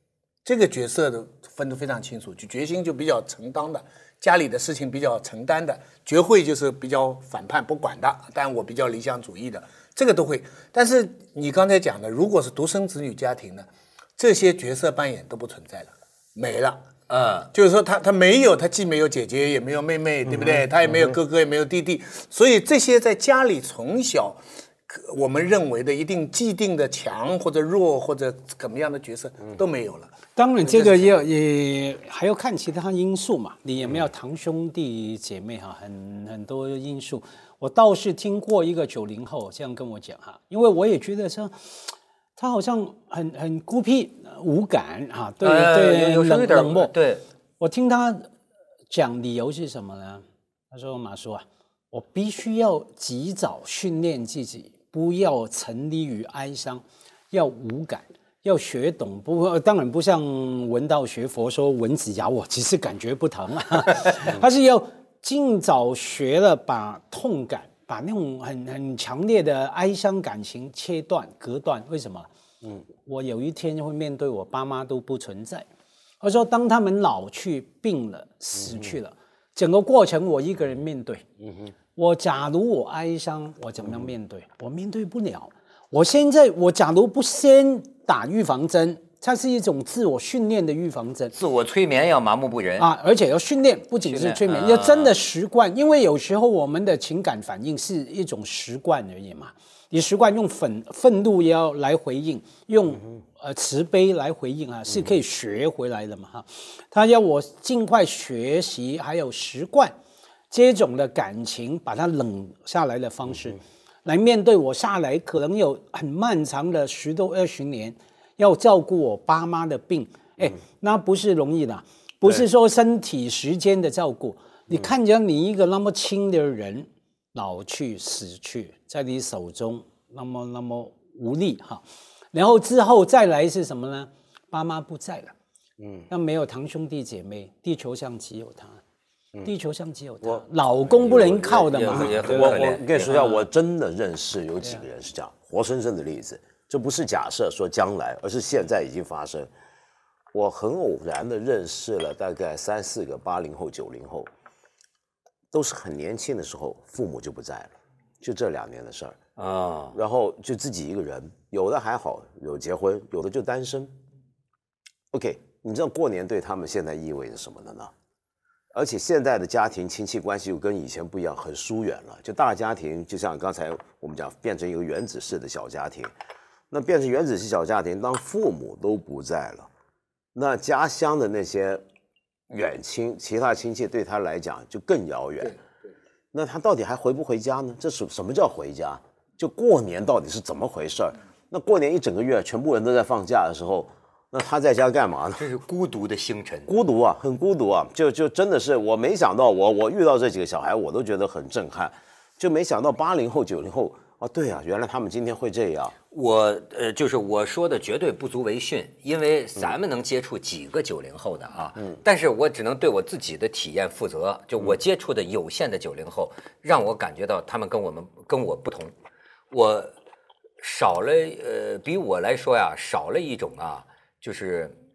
这个角色的分得非常清楚，就决心就比较承担的，家里的事情比较承担的，绝慧就是比较反叛不管的，但我比较理想主义的，这个都会。但是你刚才讲的，如果是独生子女家庭呢，这些角色扮演都不存在了，没了。嗯，就是说他他没有，他既没有姐姐，也没有妹妹，对不对？他也没有哥哥，也没有弟弟，所以这些在家里从小，可我们认为的一定既定的强或者弱或者怎么样的角色都没有了。当然，这个也也还要看其他因素嘛。你有没有堂兄弟姐妹哈？很很多因素。我倒是听过一个九零后这样跟我讲哈，因为我也觉得说，他好像很很孤僻、无感哈，对呃对，有点冷冷漠。对，我听他讲理由是什么呢？他说：“马叔啊，我必须要及早训练自己，不要沉溺于哀伤，要无感，要学懂不，当然不像文道学佛说蚊子咬我，只是感觉不疼啊，他是要尽早学了把痛感，把那种很很强烈的哀伤感情切断、隔断。为什么？嗯，我有一天会面对我爸妈都不存在。”他说：“当他们老去、病了、死去了，整个过程我一个人面对。嗯哼我假如我哀伤，我怎么样面对？我面对不了。我现在我假如不先打预防针，它是一种自我训练的预防针自我催眠要麻木不仁。啊，而且要训练，不仅是催眠，啊要真的习惯。因为有时候我们的情感反应是一种习惯而已嘛。你习惯用愤愤怒要来回应，用呃慈悲来回应啊，是可以学回来的嘛哈。他要我尽快学习，还有习惯这种的感情，把它冷下来的方式，来面对我下来可能有很漫长的十多二十年，要照顾我爸妈的病，哎，那不是容易的，不是说身体时间的照顾。你看着你一个那么亲的人老去死去，在你手中那么那么无力哈，然后之后再来是什么呢？爸妈不在了，嗯，那没有堂兄弟姐妹，地球上只有他，地球上只有他，老公不能靠的嘛，我我跟你说一下，我真的认识有几个人是这样，活生生的例子。这不是假设说将来，而是现在已经发生。我很偶然的认识了大概三四个八零后、九零后，都是很年轻的时候，父母就不在了，就这两年的事儿。啊，然后就自己一个人，有的还好有结婚，有的就单身。OK，你知道过年对他们现在意味着什么的呢？而且现在的家庭亲戚关系又跟以前不一样，很疏远了。就大家庭，就像刚才我们讲，变成一个原子式的小家庭。那变成原子系小家庭，当父母都不在了，那家乡的那些远亲、其他亲戚对他来讲就更遥远。那他到底还回不回家呢？这是什么叫回家？就过年到底是怎么回事儿？那过年一整个月，全部人都在放假的时候，那他在家干嘛呢？这是孤独的星辰。孤独啊，很孤独啊，就就真的是我没想到我，我遇到这几个小孩，我都觉得很震撼，就没想到八零后、九零后啊，对啊，原来他们今天会这样。我呃，就是我说的绝对不足为训，因为咱们能接触几个九零后的啊，嗯，但是我只能对我自己的体验负责。就我接触的有限的九零后，让我感觉到他们跟我们跟我不同，我少了呃，比我来说呀，少了一种啊，就是